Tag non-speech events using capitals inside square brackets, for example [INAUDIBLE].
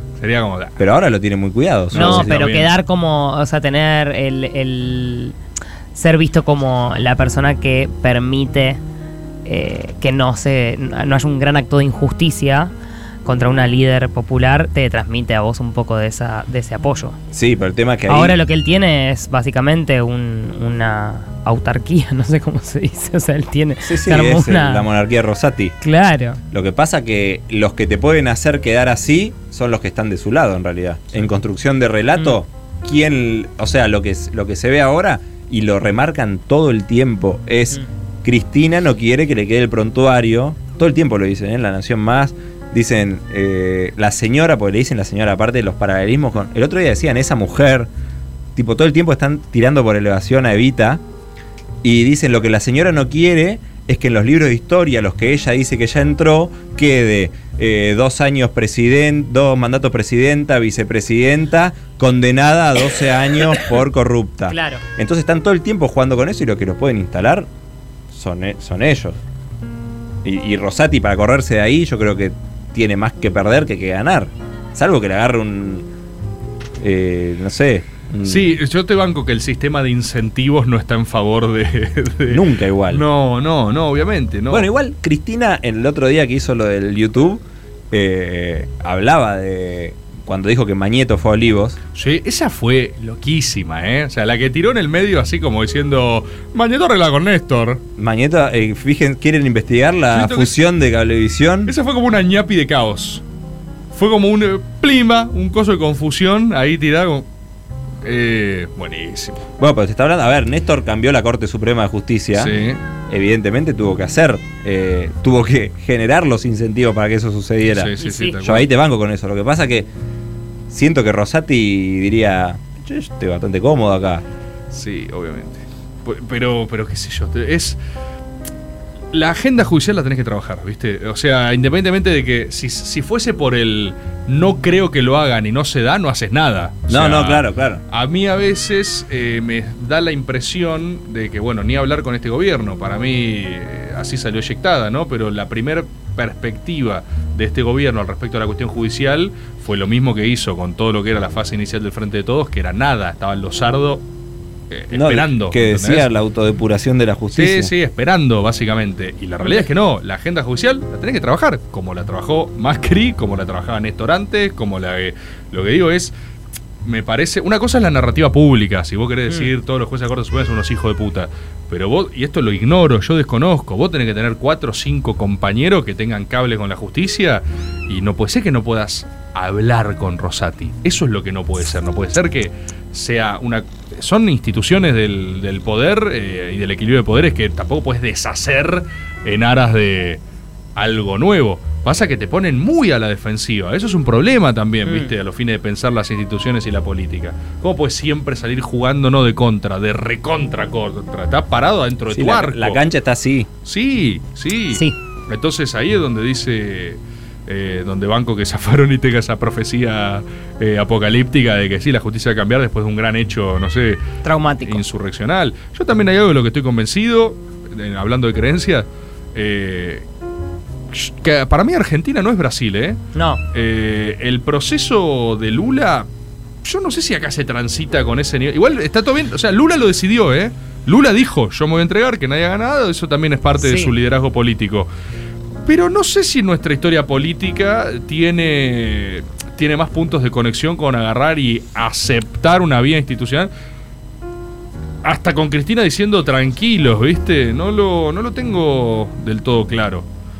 Sería como. ah, Pero ahora lo tiene muy cuidado. No, No, sí, pero también. quedar como, o sea, tener el, el- ser visto como la persona que permite eh, que no se no haya un gran acto de injusticia contra una líder popular, te transmite a vos un poco de esa de ese apoyo. Sí, pero el tema es que ahí- Ahora lo que él tiene es básicamente un- una autarquía, [LAUGHS] no sé cómo se dice, o sea, él tiene Sí, sí, se armó es el- una- la monarquía de Rosati. Claro. Lo que pasa que los que te pueden hacer quedar así son los que están de su lado, en realidad. En construcción de relato, quién, o sea, lo que, es- lo que se ve ahora y lo remarcan todo el tiempo es Cristina no quiere que le quede el prontuario. Todo el tiempo lo dicen, ¿eh? en La Nación Más. Dicen eh, la señora, porque le dicen la señora, aparte de los paralelismos con. El otro día decían esa mujer. Tipo, todo el tiempo están tirando por elevación a Evita. Y dicen lo que la señora no quiere es que en los libros de historia, los que ella dice que ya entró, quede eh, dos años presidente, dos mandatos presidenta, vicepresidenta, condenada a 12 años por corrupta. Claro. Entonces están todo el tiempo jugando con eso y los que los pueden instalar son, e- son ellos. Y, y Rosati para correrse de ahí yo creo que tiene más que perder que que ganar. Salvo que le agarre un... eh, no sé. un- Sí, yo te banco que el sistema de incentivos no está en favor de. de- Nunca igual. No, no, no, obviamente. No. Bueno, igual Cristina el otro día que hizo lo del YouTube eh, hablaba de... Cuando dijo que Mañeto fue a Olivos. Sí, esa fue loquísima, ¿eh? O sea, la que tiró en el medio así como diciendo, Mañeto arregla con Néstor. Mañeto, eh, fíjense, quieren investigar la Siento que- fusión de cablevisión. Esa fue como una ñapi de caos. Fue como un eh, plima, un coso de confusión ahí tirado. Eh, buenísimo. Bueno, pero se está hablando... A ver, Néstor cambió la Corte Suprema de Justicia. Sí. evidentemente tuvo que hacer, eh, tuvo que generar los incentivos para que eso sucediera. Sí, sí, Y sí, sí. tal Yo cual. ahí te banco con eso. Lo que pasa que siento que Rosati diría, "Che, yo estoy bastante cómodo acá. Sí, obviamente. P- Pero, pero qué sé yo, te- es... La agenda judicial la tenés que trabajar, ¿viste? O sea, independientemente de que si, si fuese por el no creo que lo hagan y no se da, no haces nada. O No, sea, no, claro, claro. A mí a veces eh, me da la impresión de que, bueno, ni hablar con este gobierno. Para mí eh, así salió eyectada, ¿no? Pero la primera perspectiva de este gobierno al respecto a la cuestión judicial fue lo mismo que hizo con todo lo que era la fase inicial del Frente de Todos, que era nada, estaba el losardo eh, No, esperando. que ¿entendés? decía la autodepuración de la Sí, justicia. sí, esperando, básicamente. Y la realidad es que no, la agenda judicial la tenés que trabajar, como la trabajó Macri, como la trabajaba Néstor antes, como la que- Lo que eh, digo es, me parece. Una cosa es la narrativa pública, si vos querés decir todos los jueces de la Corte Suprema son unos hijos de puta. Pero vos, y esto lo ignoro, yo desconozco, vos tenés que tener cuatro o cinco compañeros que tengan cable con la justicia y no puede ser que no puedas hablar con Rosati. Eso es lo que no puede ser. No puede ser que sea una. Son instituciones del, del poder eh, y del equilibrio de poderes que tampoco puedes deshacer en aras de algo nuevo. Pasa que te ponen muy a la defensiva. Eso es un problema también, ¿viste? A los fines de pensar las instituciones y la política. ¿Cómo puedes siempre salir jugando no de contra, de recontra contra? Estás parado adentro de Sí, tu la, arco. la cancha está así. Sí, sí. Sí. Entonces ahí es donde dice. eh, donde banco que [LAUGHS] zafaron y tenga esa profecía eh, apocalíptica de que sí, la justicia va a cambiar después de un gran hecho, no sé, Traumático. insurreccional. Yo también hay algo de lo que estoy convencido, eh, hablando de creencias, eh, que para mí Argentina no es Brasil, ¿eh? No. Eh, el proceso de Lula, yo no sé si acá se transita con ese nivel. Igual está todo bien, o sea, Lula lo decidió, ¿eh? Lula dijo, yo me voy a entregar, que nadie haga nada, eso también es parte de Sí. su liderazgo político. Pero no sé si nuestra historia política tiene, tiene más puntos de conexión con agarrar y aceptar una vía institucional. Hasta con Cristina diciendo tranquilos, ¿viste? No lo, no lo tengo del todo claro.